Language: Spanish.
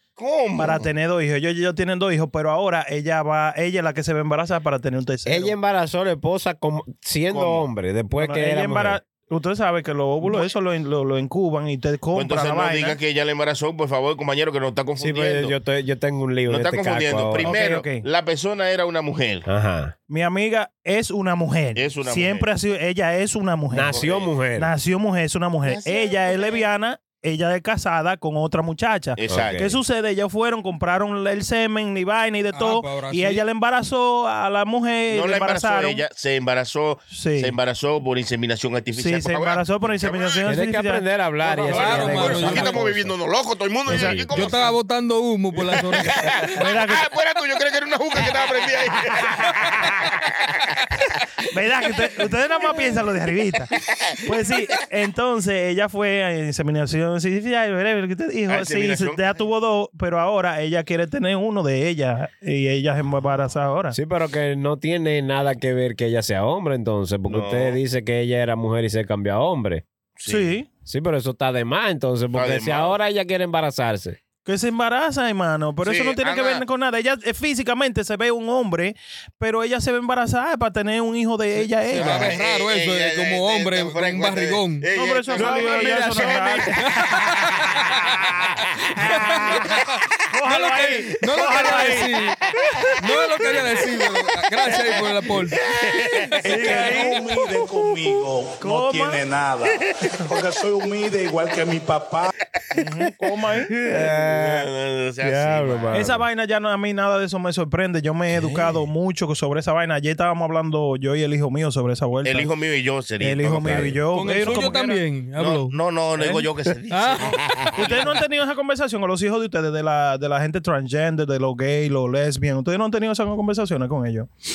¿Cómo? Para tener dos hijos. Ellos, ellos tienen dos hijos, pero ahora ella va, ella es la que se va a embarazar para tener un tercero. Ella embarazó a la esposa como, siendo hombre después Bueno, que ella era mujer. embara- Usted sabe que los óvulos, eso lo, lo- lo incuban y te Pues compran entonces la no vaina. diga que ella le embarazó, por favor, compañero, que nos está Sí, confundiendo. pues yo, estoy- yo tengo un libro No de está este caco confundiendo. ahora. Primero, Ok, ok. la persona era una mujer. Ajá. Mi amiga es una mujer. Es una Siempre ha sido, ella es una mujer. Nació mujer. Nació mujer, es una mujer. Nació ella es lesbiana, ella es casada con otra muchacha. Exacto. ¿Qué sucede? Ellos fueron, compraron el semen, y vaina y de todo. pues ahora y sí. ella le embarazó a la mujer. No le la embarazó embarazaron. ella, se embarazó, se embarazó por inseminación artificial. Sí, Por se favor, embarazó por inseminación Tienes que artificial. aprender a hablar y No, no, esa claro, mierda. mano, yo- Aquí estamos viviendo unos locos, todo el mundo. Esa- ¿y cómo Yo estaba botando humo por la zona. Ah, fuera tú, yo creí que era una juca que estaba prendida ahí. ¿Verdad? Que usted- ustedes nada más piensan lo de arribita. Pues sí, entonces ella fue a inseminación sí, sí, ay, whatever, que usted dijo, Ah, sí, inseminación. ya tuvo dos, pero ahora ella quiere tener uno de ella y ella es embarazada ahora. Sí, pero que no tiene nada que ver que ella sea hombre entonces, porque No. usted dice que ella era mujer y se cambió a hombre. Sí. Sí, pero eso está de más entonces, porque de si más. ahora ella quiere embarazarse. Que se embaraza, hermano, pero Sí, eso no tiene que Ana. ver con nada. Ella eh, físicamente se ve un hombre, pero ella se ve embarazada para tener un hijo de ella. Se ella. va a ver raro eso, eh, como hombre, con un barrigón. No, pero eso ha salido ya, eso no es raro. No lo, quería, no lo Cójalo quería ahí. decir. No lo quería decir, pero gracias ahí por el aporte. que no mide conmigo no tiene nada. Porque soy humilde igual que mi papá. Coma ahí. Eh, Eh, Esa vaina ya no a mí nada de eso me sorprende. Yo me he educado mucho sobre esa vaina. Ayer estábamos hablando yo y el hijo mío sobre esa vuelta. El hijo mío y yo sería. El hijo mío y yo. Con el Pero suyo como quiera. también, habló. No, no, no ¿Eh? digo yo que se dice. Ah. Ustedes no han tenido esa conversación con los hijos de ustedes, de la, de la gente transgender, de los gays, los lesbianos. Ustedes no han tenido esas conversaciones con ellos.